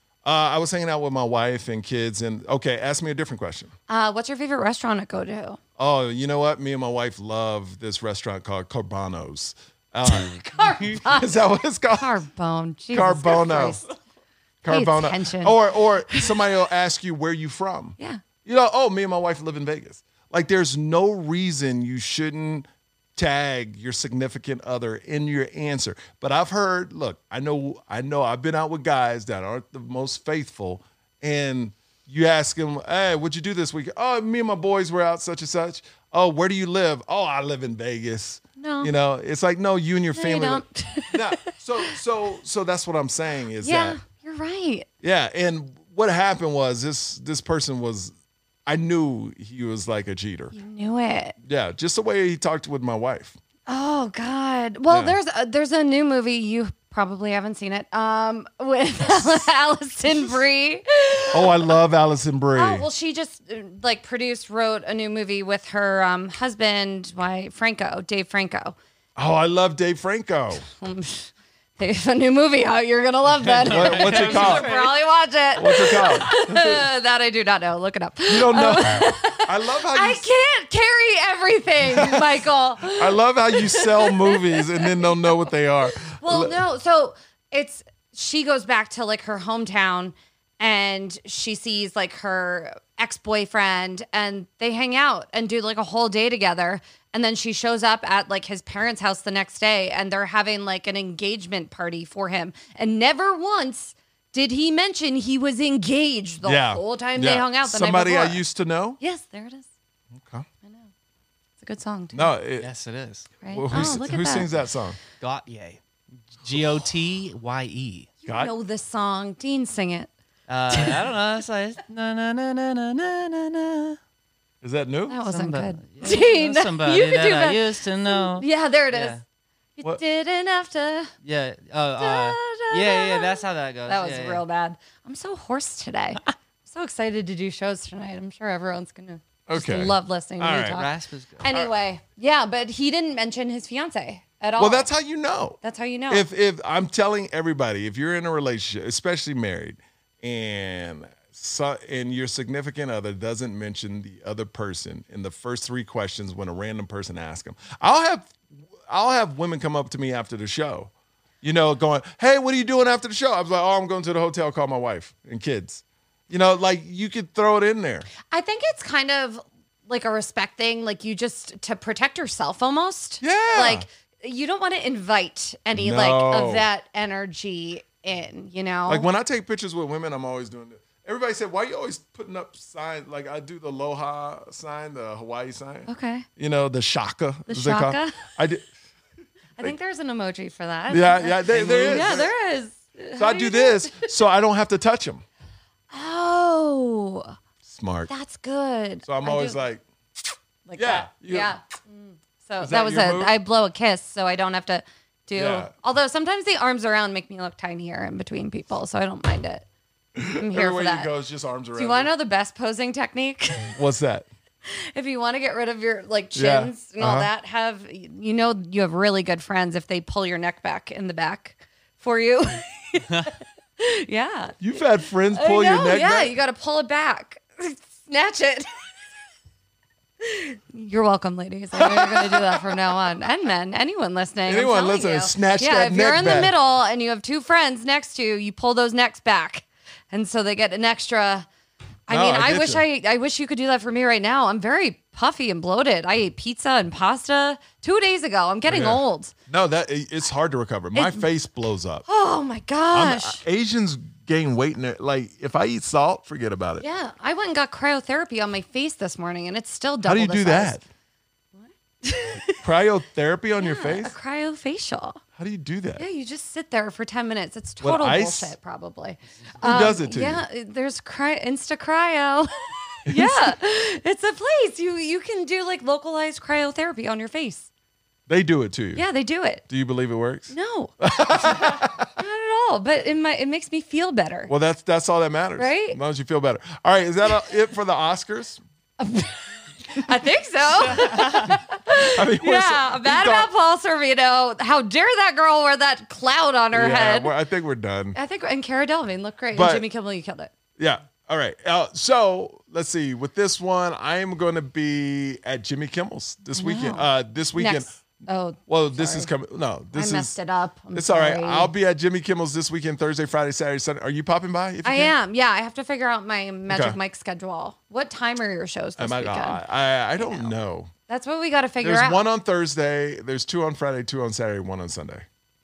uh, i was hanging out with my wife and kids and okay ask me a different question Uh, what's your favorite restaurant to go to? oh you know what me and my wife love this restaurant called carbonos uh, is that what it's called Carbone. Jesus Christ. carbono Pay carbono attention. or or somebody will ask you where you from Yeah. You know, oh, me and my wife live in Vegas. Like, there's no reason you shouldn't tag your significant other in your answer. But I've heard, look, I know, I know, I've been out with guys that aren't the most faithful, and you ask them, hey, what'd you do this week? Oh, me and my boys were out such and such. Oh, where do you live? Oh, I live in Vegas. No. you know, it's like no, you and your you family. live- don't. no, so, so, so that's what I'm saying is Yeah, that you're right. yeah, and what happened was this this person was I knew he was like a cheater. You knew it. Yeah, just the way he talked with my wife. Oh God. Well, Yeah. there's a, there's a new movie you probably haven't seen it. Um, with Allison Brie. Oh, I love Allison Brie. Oh, well, she just uh, like produced, wrote a new movie with her um, husband, why Franco, Dave Franco. oh, I love Dave Franco. They have Um, a new movie out. You're gonna love that. What- what's it called? Probably watch it. What's it called? that I do not know. Look it up. You don't know. I love how Oh. I you can't carry everything, Michael. I love how you sell movies and then don't know what they are. Well, no. So it's she goes back to like her hometown and she sees like her ex boyfriend and they hang out and do like a whole day together. And then she shows up at like his parents' house the next day and they're having like an engagement party for him. And never once did he mention he was engaged the yeah. whole time Yeah. they hung out the Somebody night before. I used to know. Yes, there it is. Okay. It's a good song. Too, No, it, Yes, it is. right? well, who, oh, s- look at who that. sings that song? Gautier. G O T Y E. You God. know this song. Dean, sing it. Uh, I don't know. It's like na na na na na na na na. Is that new? That wasn't Somebody- good. Dean, Somebody you could that do I that. used to know. Yeah, there it is. Yeah. You What- didn't have to. Yeah. Uh, uh, da, yeah, da. yeah. That's how that goes. That was yeah, real bad. I'm so hoarse today. I'm so excited to do shows tonight. I'm sure everyone's gonna just Okay. love listening to All me right. Yeah. talk. Rasp is good. Anyway, yeah, but he didn't mention his fiance at all. Well, that's how you know. Oh. that's how you know. if if I'm telling everybody, if you're in a relationship, especially married, and so, and your significant other doesn't mention the other person in the first three questions when a random person asks them, I'll have I'll have women come up to me after the show, you know, going, "Hey, what are you doing after the show?" I was like, "Oh, I'm going to the hotel, call my wife and kids." You know, like you could throw it in there. I think it's kind of like a respect thing, like you just to protect yourself almost. Yeah. Like you don't want to invite any like No. of that energy in, you know? Like when I take pictures with women, I'm always doing this. Everybody said, "Why you always putting up signs?" Like I do the aloha sign, the Hawaii sign. okay. You know the shaka. The is it called? shaka? I did. I think there's an emoji for that. Yeah, yeah. There, there is. Yeah, there is. so I do this, so I don't have to touch them. Oh, Smart. that's good. So I'm I always do like, like yeah, that. you- yeah. Mm. So that, Is that was your a. I move? blow a kiss, so I don't have to do. Yeah. Although sometimes the arms around make me look tinier in between people, so I don't mind it. I'm here everywhere for that. you go, it's just arms around. Do you want to know the best posing technique? What's that? if you want to get rid of your like Yeah. chins and all Uh-huh. that, have you know you have really good friends if they pull your neck back in the back for you. yeah. You've had friends I pull your know, neck yeah, back. you got to pull it back, snatch it. You're welcome, ladies. I know you're going to do that from now on, and men, anyone listening, I'm Anyone telling listening, you. snatch yeah, that if you're neck in the back. middle and you have two friends next to you, you pull those necks back, and so they get an extra. I No, mean, Oh, I I, get wish you. I, I wish you could do that for me right now. I'm very puffy and bloated. I ate pizza and pasta two days ago. I'm getting Yeah. old. No, that it- it's hard to recover. My face blows up. Oh my I'm- uh, gosh. Asians gain weight in their Like if I eat salt, forget about it. Yeah, I went and got cryotherapy on my face this morning, and it's still double. How do you the do size. that? Cryotherapy on your Yeah, face? A cryofacial. How do you do that? Yeah, you just sit there for ten minutes. It's What, total ice? bullshit, probably. Um, Who does it to you? yeah, it- there's cry Insta Cryo. yeah, it's a place you you can do like localized cryotherapy on your face. They do it to you. Yeah, they do it. Do you believe it works? No, not at all. But it my, it makes me feel better. Well, that's that's all that matters, Right? As long as you feel better. All right, is that a, it for the Oscars? I think so. I mean, we're so- yeah, we've bad gone- about Paul Sorvino. How dare that girl wear that cloud on her yeah, head? we're- I think we're done. I think and Cara Delevingne looked great. But- and Jimmy Kimmel, you killed it. Yeah. All right. Uh, so let's see. With this one, I am going to be at Jimmy Kimmel's this weekend. Uh, this weekend. Next. Oh, Well, this sorry. is coming. No, I this is. messed it up. I'm It's all right. sorry. I'll be at Jimmy Kimmel's this weekend, Thursday, Friday, Saturday, Sunday. Are you popping by? If you I can? am. Yeah, I have to figure out my Magic Okay. Mike schedule. What time are your shows this Oh my weekend? god. I I don't know. That's what we got to figure There's out. one on Thursday. There's two on Friday, two on Saturday, one on Sunday.